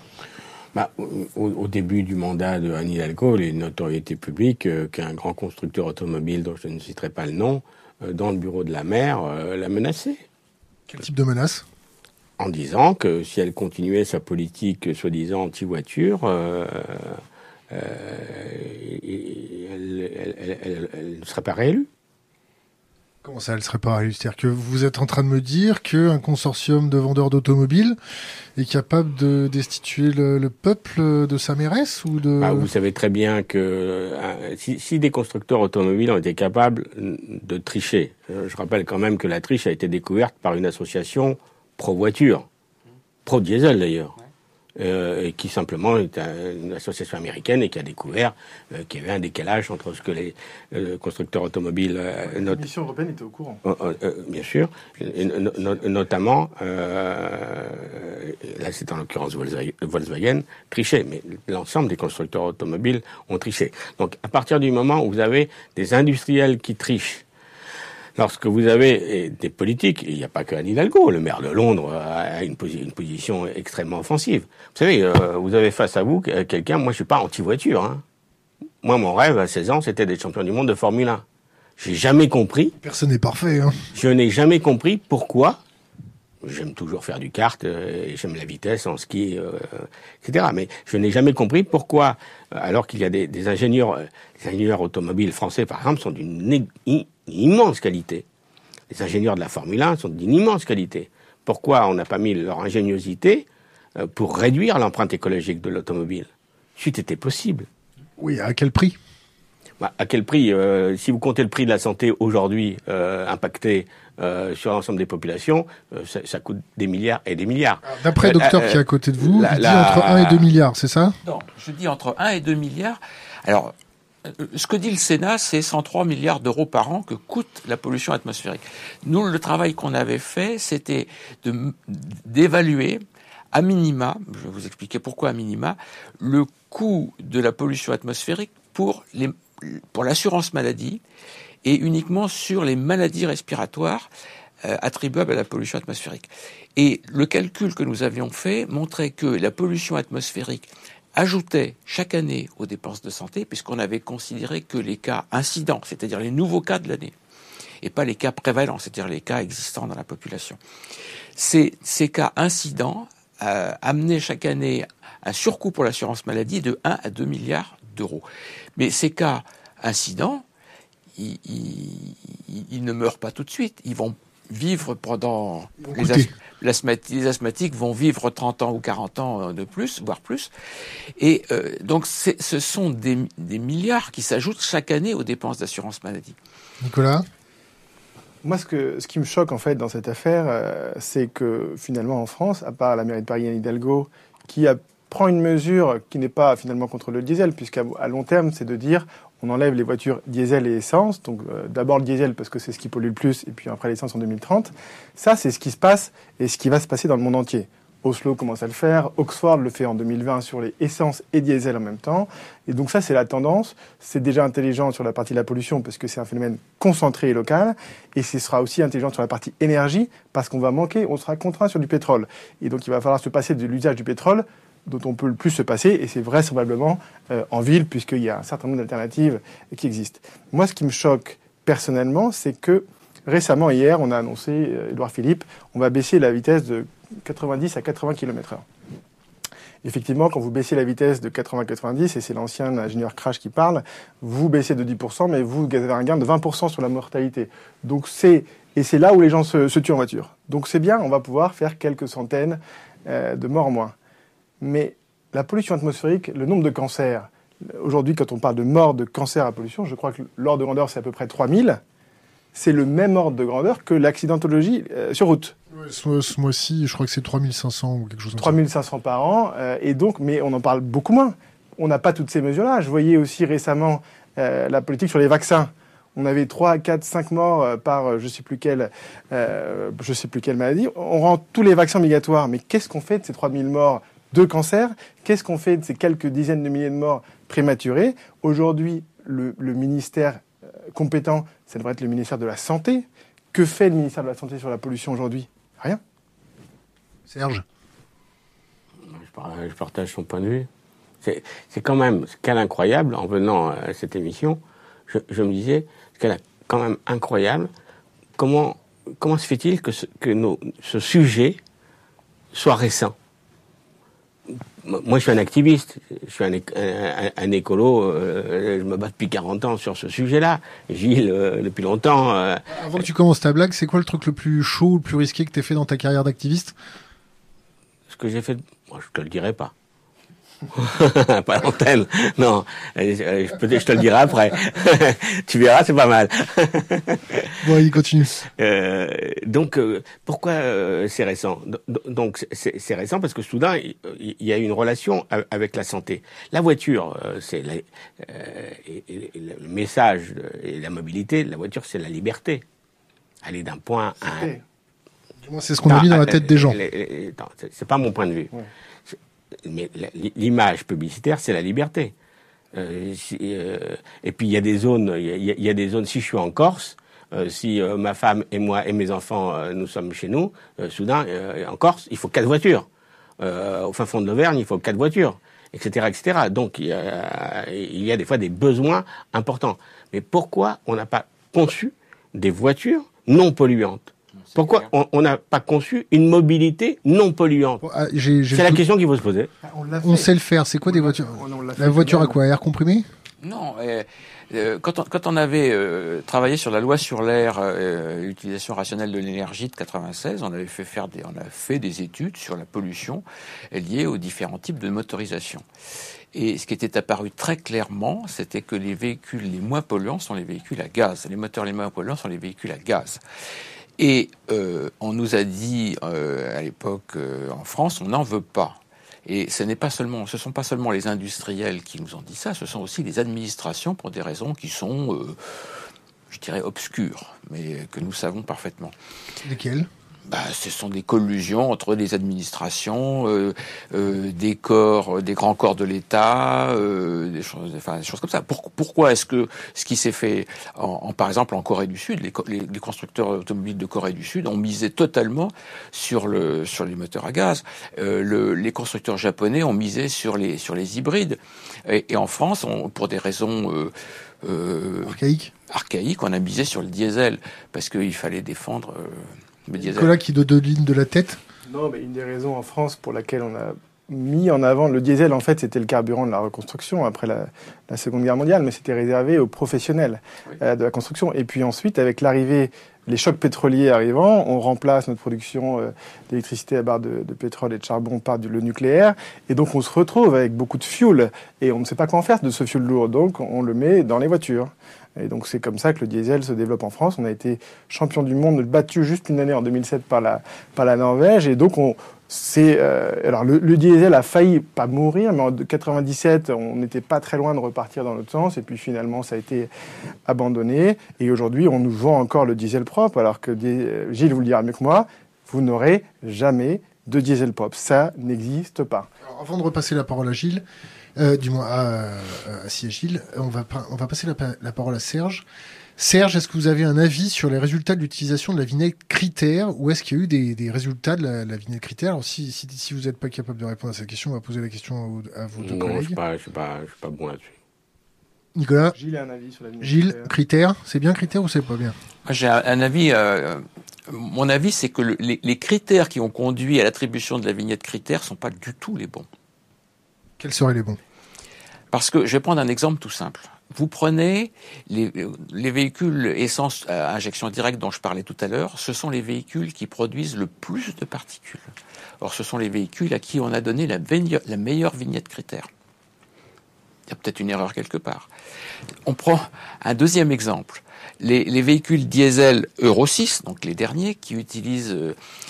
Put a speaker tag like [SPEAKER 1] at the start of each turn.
[SPEAKER 1] bah, au, début du mandat de Anne Hidalgo, les notoriétés publiques euh, qu'un grand constructeur automobile, dont je ne citerai pas le nom, euh, dans le bureau de la maire, l'a menacé.
[SPEAKER 2] Quel type de menace?
[SPEAKER 1] En disant que si elle continuait sa politique soi-disant anti-voiture, elle ne serait pas réélue.
[SPEAKER 2] Comment ça, elle serait pas réélue C'est-à-dire que vous êtes en train de me dire qu'un consortium de vendeurs d'automobiles est capable de destituer le, peuple de sa mairesse ou de...
[SPEAKER 1] Bah, vous savez très bien que euh, si, des constructeurs automobiles ont été capables de tricher, je rappelle quand même que la triche a été découverte par une association pro-voiture, pro-diesel d'ailleurs euh, qui simplement est une association américaine et qui a découvert euh, qu'il y avait un décalage entre ce que les euh, constructeurs automobiles...
[SPEAKER 3] Euh, la Commission européenne était au courant.
[SPEAKER 1] Oh, oh, bien sûr, notamment, là c'est en l'occurrence Volkswagen, triché, mais l'ensemble des constructeurs automobiles ont triché. Donc à partir du moment où vous avez des industriels qui trichent, lorsque vous avez des politiques, il n'y a pas que Anne Hidalgo, le maire de Londres a une, position extrêmement offensive. Vous savez, euh, vous avez face à vous quelqu'un, moi je suis pas anti-voiture. Hein. Moi mon rêve à 16 ans c'était d'être champion du monde de Formule 1. J'ai jamais compris.
[SPEAKER 2] Personne n'est parfait. Hein.
[SPEAKER 1] Je n'ai jamais compris pourquoi. J'aime toujours faire du kart, euh, j'aime la vitesse en ski, euh, etc. Mais je n'ai jamais compris pourquoi, alors qu'il y a des, ingénieurs, des ingénieurs automobiles français par exemple, sont d'une immense qualité. Les ingénieurs de la Formule 1 sont d'une immense qualité. Pourquoi on n'a pas mis leur ingéniosité euh, pour réduire l'empreinte écologique de l'automobile? C'eût été possible.
[SPEAKER 2] Oui, à quel prix?
[SPEAKER 1] Bah, À quel prix euh, Si vous comptez le prix de la santé aujourd'hui euh, impacté sur l'ensemble des populations, ça, coûte des milliards et des milliards.
[SPEAKER 2] D'après le docteur qui est à côté de vous, il dit entre 1 et 2 milliards, c'est ça?
[SPEAKER 4] Non, je dis entre 1 et 2 milliards. Alors, ce que dit le Sénat, c'est 103 milliards d'euros par an que coûte la pollution atmosphérique. Nous, le travail qu'on avait fait, c'était d'évaluer à minima, je vais vous expliquer pourquoi à minima, le coût de la pollution atmosphérique pour l'assurance maladie et uniquement sur les maladies respiratoires euh, attribuables à la pollution atmosphérique. Et le calcul que nous avions fait montrait que la pollution atmosphérique ajoutait chaque année aux dépenses de santé, puisqu'on avait considéré que les cas incidents, c'est-à-dire les nouveaux cas de l'année, et pas les cas prévalents, c'est-à-dire les cas existants dans la population. Ces, ces cas incidents euh, amenaient chaque année un surcoût pour l'assurance maladie de 1 à 2 milliards d'euros. Mais ces cas incidents, ils, ils, ne meurent pas tout de suite. Ils vont vivre pendant... Les, les, asthmatiques vont vivre 30 ans ou 40 ans euh, de plus, voire plus. Et euh, donc ce sont des, des milliards qui s'ajoutent chaque année aux dépenses d'assurance maladie.
[SPEAKER 2] Nicolas?
[SPEAKER 3] Moi, ce, que, ce qui me choque en fait dans cette affaire, euh, c'est que finalement en France, à part la mairie de Paris Anne Hidalgo, qui a, prend une mesure qui n'est pas finalement contre le diesel, puisqu'à long terme, c'est de dire on enlève les voitures diesel et essence, donc euh, d'abord le diesel parce que c'est ce qui pollue le plus, et puis après l'essence en 2030. Ça, c'est ce qui se passe et ce qui va se passer dans le monde entier. Oslo commence à le faire, Oxford le fait en 2020 sur les essences et diesel en même temps. Et donc ça, c'est la tendance. C'est déjà intelligent sur la partie de la pollution parce que c'est un phénomène concentré et local. Et ce sera aussi intelligent sur la partie énergie parce qu'on va manquer, on sera contraint sur du pétrole. Et donc il va falloir se passer de l'usage du pétrole dont on peut le plus se passer, et c'est vraisemblablement euh, en ville, puisqu'il y a un certain nombre d'alternatives qui existent. Moi, ce qui me choque personnellement, c'est que récemment, hier, on a annoncé, Edouard euh, Philippe, on va baisser la vitesse de 90 à 80 km/h. Effectivement, quand vous baissez la vitesse de 80-90, et c'est l'ancien ingénieur Crash qui parle, vous baissez de 10%, mais vous avez un gain de 20% sur la mortalité. Donc c'est et c'est là où les gens se, tuent en voiture. Donc c'est bien, on va pouvoir faire quelques centaines euh, de morts en moins. Mais la pollution atmosphérique, le nombre de cancers, aujourd'hui, quand on parle de morts de cancer à pollution, je crois que l'ordre de grandeur, c'est à peu près 3000. C'est le même ordre de grandeur que l'accidentologie euh, sur route.
[SPEAKER 2] ce, mois-ci, je crois que c'est 3500 ou quelque chose comme
[SPEAKER 3] 3500 par an. Euh, et donc, mais on en parle beaucoup moins. On n'a pas toutes ces mesures-là. Je voyais aussi récemment euh, la politique sur les vaccins. On avait 3, 4, 5 morts par je sais plus quelle, je sais plus quelle maladie. On rend tous les vaccins obligatoires. Mais qu'est-ce qu'on fait de ces 3000 morts de cancer. Qu'est-ce qu'on fait de ces quelques dizaines de milliers de morts prématurés Aujourd'hui, le, ministère euh, compétent, ça devrait être le ministère de la Santé. Que fait le ministère de la Santé sur la pollution aujourd'hui? Rien.
[SPEAKER 2] Serge?
[SPEAKER 1] Je partage son point de vue. C'est quand même ce qu'elle incroyable en venant à cette émission. Je, je me disais, ce qu'elle a quand même incroyable. Comment comment se fait-il que ce, que nos, ce sujet soit récent? Moi, je suis un activiste, je suis un, un, écolo, euh, je me bats depuis 40 ans sur ce sujet-là. Gilles, euh, depuis longtemps. Euh,
[SPEAKER 2] Avant que tu commences ta blague, c'est quoi le truc le plus chaud, le plus risqué que tu fait dans ta carrière d'activiste?
[SPEAKER 1] Ce que j'ai fait, moi, je te le dirai pas. pas l'antenne. Non, euh, je, peux, je te le dirai après. tu verras, c'est pas mal.
[SPEAKER 2] bon, il continue.
[SPEAKER 1] Euh, donc, euh, pourquoi euh, c'est récent? Donc, c'est récent parce que soudain, il y a une relation avec la santé. La voiture, c'est le message et la mobilité. La voiture, c'est la liberté. Aller d'un point à un.
[SPEAKER 2] C'est ce qu'on a dit dans la tête des gens.
[SPEAKER 1] C'est pas mon point de vue. Ouais mais l'image publicitaire, c'est la liberté. Euh, euh, et puis il y a des zones, il y, a, des zones. Si je suis en Corse, euh, si ma femme et moi et mes enfants nous sommes chez nous, soudain en Corse, il faut quatre voitures. au fin fond de l'Auvergne, il faut quatre voitures, etc., etc. Donc il y, a, il y a des fois des besoins importants. Mais pourquoi on n'a pas conçu des voitures non polluantes? Pourquoi on n'a pas conçu une mobilité non polluante ah, C'est la question qu'il faut se poser.
[SPEAKER 2] Ah, on, sait le faire. C'est quoi des voitures La voiture à quoi Air comprimé?
[SPEAKER 4] Non. Euh, quand, on, quand, on, avait euh, travaillé sur la loi sur l'air, euh, utilisation rationnelle de l'énergie de 96, on avait fait faire des, on a fait des études sur la pollution liée aux différents types de motorisation. Et ce qui était apparu très clairement, c'était que les véhicules les moins polluants sont les véhicules à gaz. Les moteurs les moins polluants sont les véhicules à gaz. Et euh, on nous a dit euh, à l'époque euh, en France, on n'en veut pas. Et ce n'est pas seulement, ce sont pas seulement les industriels qui nous ont dit ça, ce sont aussi les administrations pour des raisons qui sont, je dirais, obscures, mais que nous savons parfaitement.
[SPEAKER 2] Lesquelles?
[SPEAKER 4] Bah, ce sont des collusions entre des administrations, euh, euh, des corps, euh, des grands corps de l'État, euh, des choses, enfin des choses comme ça. pourquoi est-ce que ce qui s'est fait, en, par exemple en Corée du Sud, les, les, constructeurs automobiles de Corée du Sud ont misé totalement sur le sur les moteurs à gaz. Euh, le, les constructeurs japonais ont misé sur les sur les hybrides. Et, et en France, on, pour des raisons
[SPEAKER 2] euh, archaïques,
[SPEAKER 4] archaïques, on a misé sur le diesel parce qu'il fallait défendre
[SPEAKER 2] Nicolas qui de deux lignes de la tête.
[SPEAKER 3] Non, mais une des raisons en France pour laquelle on a mis en avant le diesel, en fait, c'était le carburant de la reconstruction après la, Seconde Guerre mondiale, mais c'était réservé aux professionnels euh, de la construction. Et puis ensuite, avec l'arrivée, les chocs pétroliers arrivant, on remplace notre production euh, d'électricité à barre de, pétrole et de charbon par du, le nucléaire, et donc on se retrouve avec beaucoup de fuel, et on ne sait pas quoi en faire de ce fuel lourd, donc on le met dans les voitures. Et donc c'est comme ça que le diesel se développe en France. On a été champion du monde, battu juste une année en 2007 par la, par la Norvège. Et donc on, c'est euh, alors le, diesel a failli pas mourir, mais en 97 on n'était pas très loin de repartir dans l'autre sens, et puis finalement ça a été abandonné. Et aujourd'hui on nous vend encore le diesel propre, alors que Gilles vous le dira mieux que moi, vous n'aurez jamais de diesel propre, ça n'existe pas.
[SPEAKER 2] Avant de repasser la parole à Gilles, euh, du moins à, à, Gilles. On va, on va passer la, parole à Serge. Serge, est-ce que vous avez un avis sur les résultats de l'utilisation de la vignette critère ou est-ce qu'il y a eu des, résultats de la, vignette critère? Alors, si, si, vous n'êtes pas capable de répondre à cette question, on va poser la question à, vos deux collègues.
[SPEAKER 1] Non, je ne pas, suis pas, pas bon là-dessus.
[SPEAKER 2] Nicolas
[SPEAKER 3] Gilles a un avis sur la vignette
[SPEAKER 2] Gilles, critère, c'est bien critère ou c'est pas bien?
[SPEAKER 4] J'ai un, avis. Euh, mon avis, c'est que les, les, critères qui ont conduit à l'attribution de la vignette critère sont pas du tout les bons.
[SPEAKER 2] Quels seraient les bons?
[SPEAKER 4] Parce que je vais prendre un exemple tout simple. Vous prenez les, véhicules essence à injection directe dont je parlais tout à l'heure, ce sont les véhicules qui produisent le plus de particules. Or, ce sont les véhicules à qui on a donné la, la meilleure vignette critère. Il y a peut-être une erreur quelque part. On prend un deuxième exemple les, véhicules diesel Euro 6, donc les derniers, qui utilisent euh,